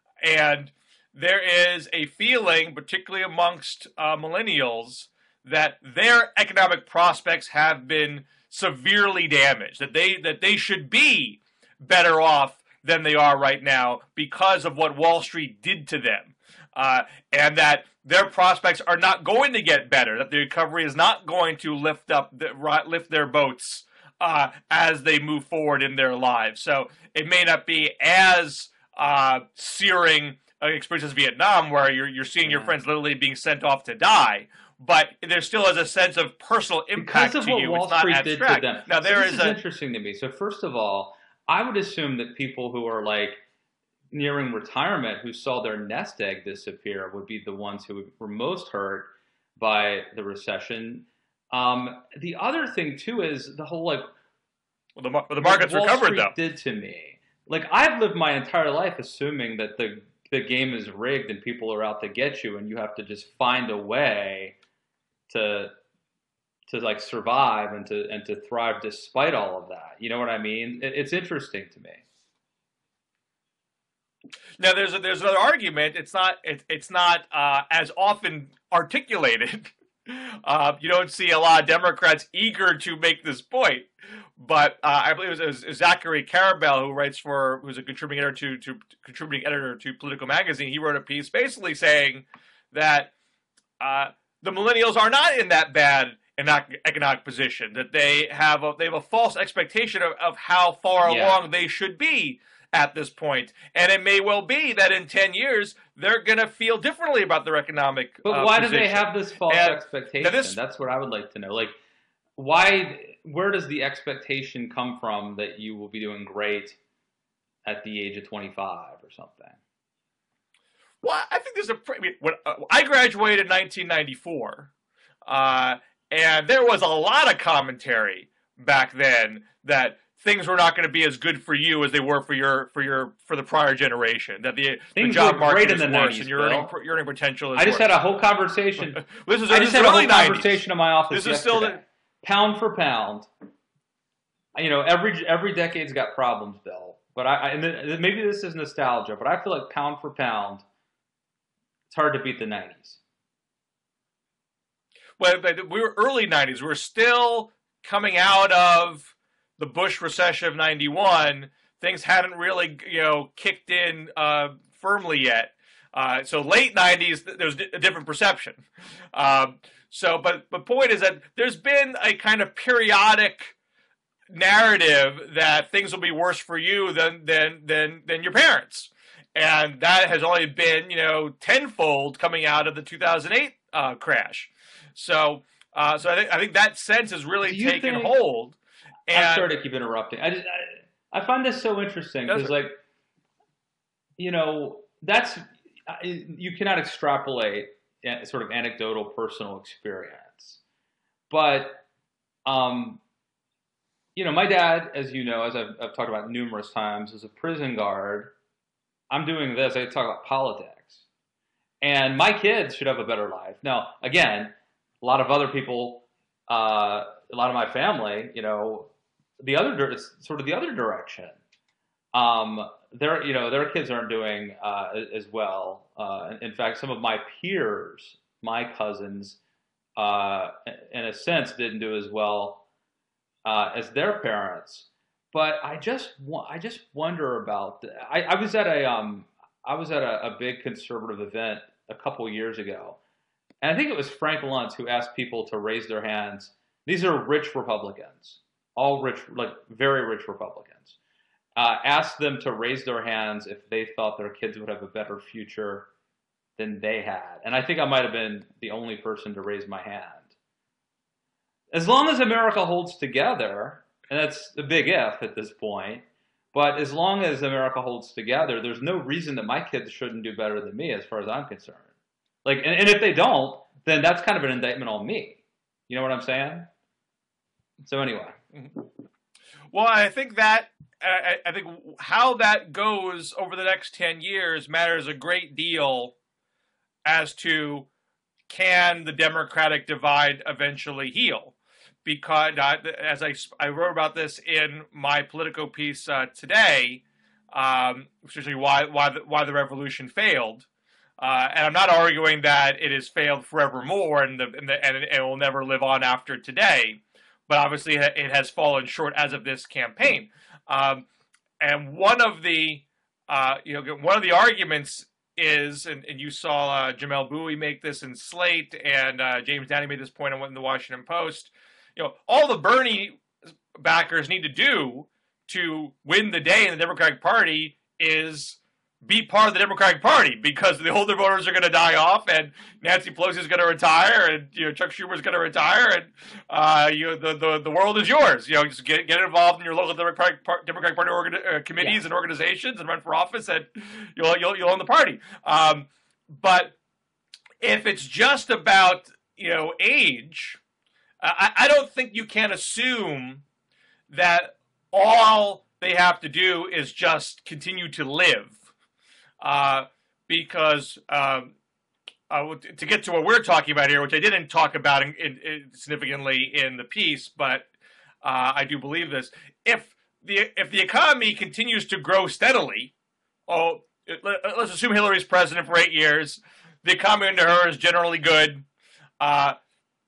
And there is a feeling, particularly amongst uh, millennials, that their economic prospects have been severely damaged. That they that they should be better off than they are right now because of what Wall Street did to them uh, and that their prospects are not going to get better. That the recovery is not going to lift up the, lift their boats uh, as they move forward in their lives. So it may not be as uh, searing an experience as Vietnam, where you're you're seeing your friends literally being sent off to die. But there still is a sense of personal impact because of to what you. Wall it's not Street abstract. Did to them. Now there so is, is a, interesting to me. So first of all, I would assume that people who are like nearing retirement who saw their nest egg disappear would be the ones who were most hurt by the recession. Um, the other thing too is the whole like well, the, well, the market's Wall recovered Street though. Did to me like I've lived my entire life assuming that the the game is rigged and people are out to get you and you have to just find a way to to like survive and to and to thrive despite all of that. You know what I mean? It, it's interesting to me. Now there's a, there's another argument. It's not it, it's not uh, as often articulated. Uh, you don't see a lot of Democrats eager to make this point, but uh, I believe it was, it was, Zachary Karabell who writes for who's a contributing editor to, to contributing editor to Politico magazine. He wrote a piece basically saying that uh, the millennials are not in that bad economic position that they have a, they have a false expectation of, of how far yeah. along they should be at this point, and it may well be that in ten years they're going to feel differently about their economic. But uh, why position. do they have this false And expectation? this- That's what I would like to know. Like, why? Where does the expectation come from that you will be doing great at the age of 25 or something? Well, I think there's a I mean, when, uh, I graduated in 1994, uh, and there was a lot of commentary back then that things were not going to be as good for you as they were for your for your for the prior generation. That the, the Things job market great is in the worse, 90s, and your earning your earning potential is. I just worse. had a whole conversation. this is I just had a whole 90s. conversation in my office This is still yesterday. pound for pound. You know, every every decade's got problems, Bill. But I, I and then- maybe this is nostalgia, but I feel like pound for pound, it's hard to beat the '90s. We were early '90s. We were still coming out of the Bush recession of '91. Things hadn't really, you know, kicked in uh, firmly yet. Uh, so late '90s, th- there was a different perception. Um, so, but but point is that there's been a kind of periodic narrative that things will be worse for you than than than than your parents, and that has only been you know tenfold coming out of the 2008 uh, crash. So, uh, so I think I think that sense has really Do taken think- hold. And I'm sorry to keep interrupting. I just I, I find this so interesting That's because like you know that's you cannot extrapolate sort of anecdotal personal experience, but um, you know my dad, as you know, as I've, I've talked about numerous times, is a prison guard. I'm doing this. I talk about politics, and my kids should have a better life. Now, again, a lot of other people, uh, a lot of my family, you know, the other sort of the other direction. Um, their you know their kids aren't doing uh, as well. Uh, in fact, some of my peers, my cousins, uh, in a sense, didn't do as well uh, as their parents. But I just I just wonder about. I, I was at a um I was at a, a big conservative event a couple years ago, and I think it was Frank Luntz who asked people to raise their hands. These are rich Republicans, all rich, like very rich Republicans. Uh, asked them to raise their hands if they thought their kids would have a better future than they had. And I think I might have been the only person to raise my hand. As long as America holds together, and that's a big if at this point, but as long as America holds together, there's no reason that my kids shouldn't do better than me as far as I'm concerned. Like, and, and if they don't, then that's kind of an indictment on me. You know what I'm saying? So anyway, Well, I think that I, I I think how that goes over the next ten years matters a great deal as to can the Democratic divide eventually heal? Because uh, as I I wrote about this in my Politico piece uh, today, um, especially why why the, why the revolution failed. Uh, and I'm not arguing that it has failed forevermore and, the, and, the, and it will never live on after today but obviously it has fallen short as of this campaign. Um, and one of the uh, you know one of the arguments is, and, and you saw uh, Jamelle Bouie make this in Slate, and uh, James Downie made this point in the Washington Post. You know, all the Bernie backers need to do to win the day in the Democratic Party is be part of the Democratic Party because the older voters are going to die off, and Nancy Pelosi is going to retire, and you know Chuck Schumer is going to retire, and uh, you know, the, the the world is yours. You know, just get get involved in your local Democratic Party, Democratic Party organ, uh, committees Yeah. and organizations, and run for office, and you'll you'll, you'll own the party. Um, but if it's just about you know age, I, I don't think you can assume that all they have to do is just continue to live uh, because um, uh, to get to what we're talking about here, which I didn't talk about in, in, in significantly in the piece, but uh, I do believe this: if the if the economy continues to grow steadily, oh, let, us assume Hillary's president for eight years, the economy under her is generally good. Uh,